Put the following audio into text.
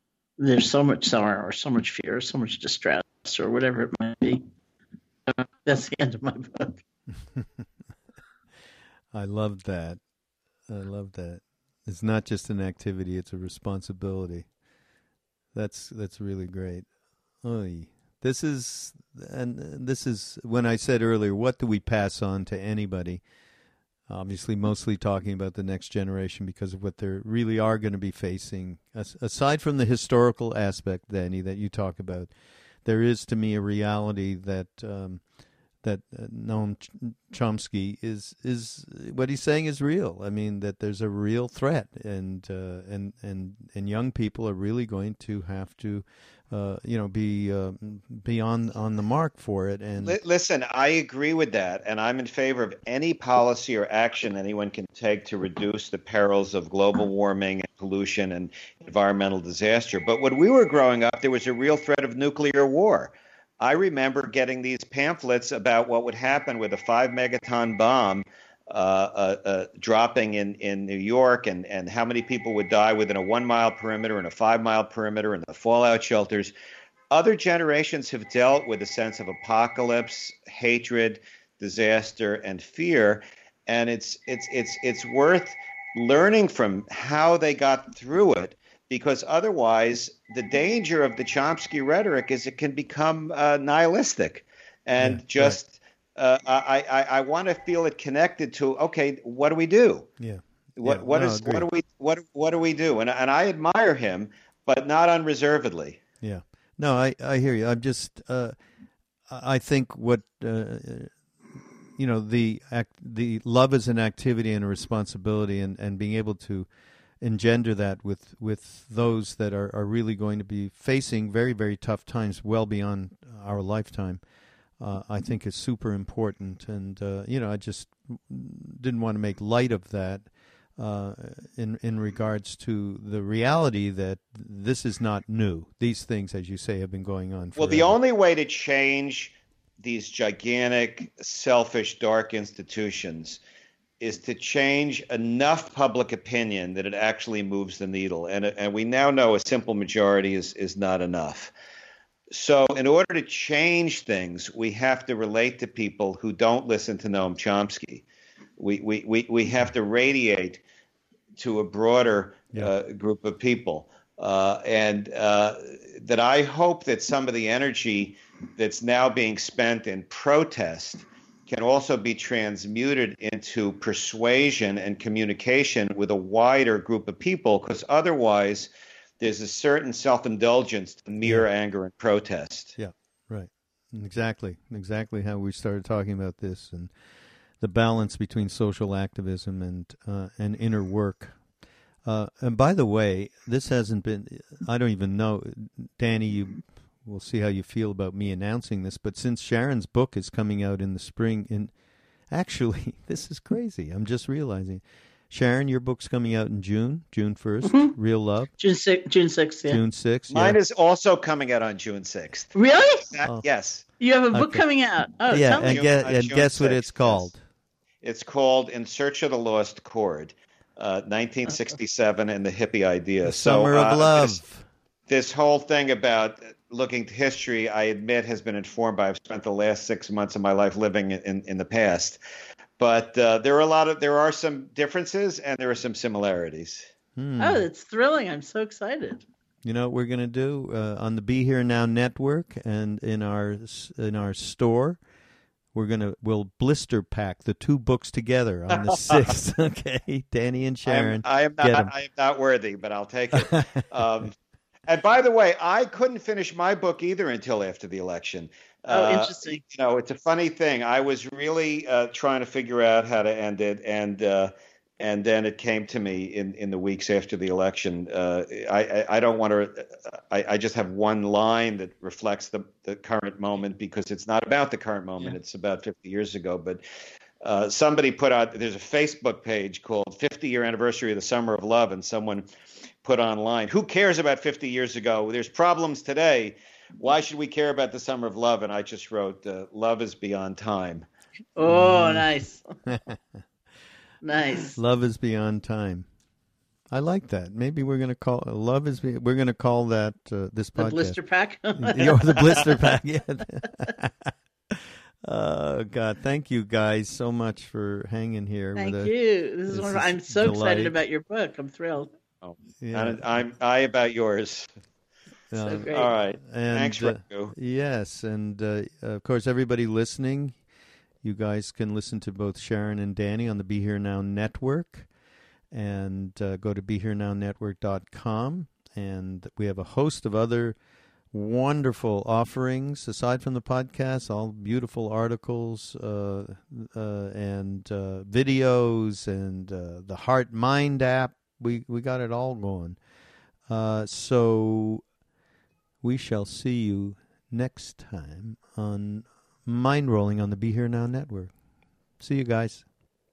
there's so much sorrow or so much fear or so much distress or whatever it might be. Uh, that's the end of my book. I love that. I love that. It's not just an activity; it's a responsibility. That's that's really great. Oy. This is and this is when I said earlier, what do we pass on to anybody? Obviously, mostly talking about the next generation because of what they really are going to be facing. Aside from the historical aspect, Danny, that you talk about, there is to me a reality that um, that uh, Noam Chomsky is is what he's saying is real. I mean that there's a real threat, and uh, and and and young people are really going to have to uh, you know, be uh, be on on the mark for it. And listen, I agree with that, and I'm in favor of any policy or action anyone can take to reduce the perils of global warming, and pollution, and environmental disaster. But when we were growing up, there was a real threat of nuclear war. I remember getting these pamphlets about what would happen with a five megaton bomb Uh, uh, uh, dropping in, in New York and, and how many people would die within a one mile perimeter and a five mile perimeter and the fallout shelters. Other generations have dealt with a sense of apocalypse, hatred, disaster, and fear. And it's, it's, it's, it's worth learning from how they got through it because otherwise, the danger of the Chomsky rhetoric is it can become uh, nihilistic and yeah, just. Uh, I, I, I want to feel it connected to okay, what do we do? Yeah. What yeah, what no, is, what do we what what do we do? And and I admire him, but not unreservedly. Yeah. No, I I hear you. I'm just uh, I think what uh, you know the act the love is an activity and a responsibility, and and being able to engender that with with those that are are really going to be facing very very tough times well beyond our lifetime uh, I think is super important. And uh, you know, I just didn't want to make light of that uh, in in regards to the reality that this is not new. These things, as you say, have been going on. Forever. Well, the only way to change these gigantic, selfish, dark institutions is to change enough public opinion that it actually moves the needle. And, and we now know a simple majority is, is not enough. So, in order to change things, we have to relate to people who don't listen to Noam Chomsky. We, we, we, we have to radiate to a broader yeah. uh, group of people. Uh, and uh, that I hope that some of the energy that's now being spent in protest can also be transmuted into persuasion and communication with a wider group of people, because otherwise, there's a certain self-indulgence to mere yeah. anger and protest. Yeah, right. Exactly, exactly how we started talking about this and the balance between social activism and uh, and inner work. Uh, and by the way, this hasn't been. I don't even know, Danny. You we'll see how you feel about me announcing this. But since Sharon's book is coming out in the spring, in actually, this is crazy. I'm just realizing Sharon, your book's coming out in June, June 1st, mm-hmm. Real Love. June 6th, June 6th, yeah. June 6th. Mine is also coming out on June 6th. Really? oh. Yes. You have a book okay. coming out. Oh, yeah, and, get, and guess 6th, what it's called? It's called In Search of the Lost Chord, uh, 1967 and the hippie idea. The so, Summer of uh, Love. This, this whole thing about looking to history, I admit, has been informed by I've spent the last six months of my life living in, in the past but uh, there are a lot of there are some differences and there are some similarities. Hmm. Oh, it's thrilling! I'm so excited. You know what we're going to do uh, on the Be Here Now network and in our in our store. We're gonna we'll blister pack the two books together on the sixth. okay, Danny and Sharon. I am, I am not I am not worthy, but I'll take it. um, and by the way, I couldn't finish my book either until after the election. Oh, uh, interesting. Uh, you know, it's a funny thing. I was really uh, trying to figure out how to end it, and uh, and then it came to me in, in the weeks after the election. Uh, I, I, I don't want to. I, I just have one line that reflects the the current moment because it's not about the current moment. Yeah. It's about 50 years ago, but. Uh, somebody put out there's a Facebook page called 50 year anniversary of the summer of love and someone put online who cares about 50 years ago there's problems today why should we care about the summer of love? And I just wrote, uh, love is beyond time. Oh, mm. nice. nice. Love is beyond time. I like that. Maybe we're going to call love is we're going to call that uh, this the podcast. blister pack. You're the blister pack. Yeah. Oh God! Thank you guys so much for hanging here. Thank with you. This is this wonderful. is I'm so delight. excited about your book. I'm thrilled. Oh, Yeah. and I'm I about yours. So Um, great. All right. and, Thanks, uh, Yes, and uh, of course, everybody listening, you guys can listen to both Sharon and Danny on the Be Here Now Network, and uh, go to BeHereNowNetwork.com, and we have a host of other wonderful offerings aside from the podcast. All beautiful articles uh, uh, and uh, videos, and uh, the Heart Mind app. We we got it all going. Uh, so we shall see you next time on Mind Rolling on the Be Here Now Network. See you guys.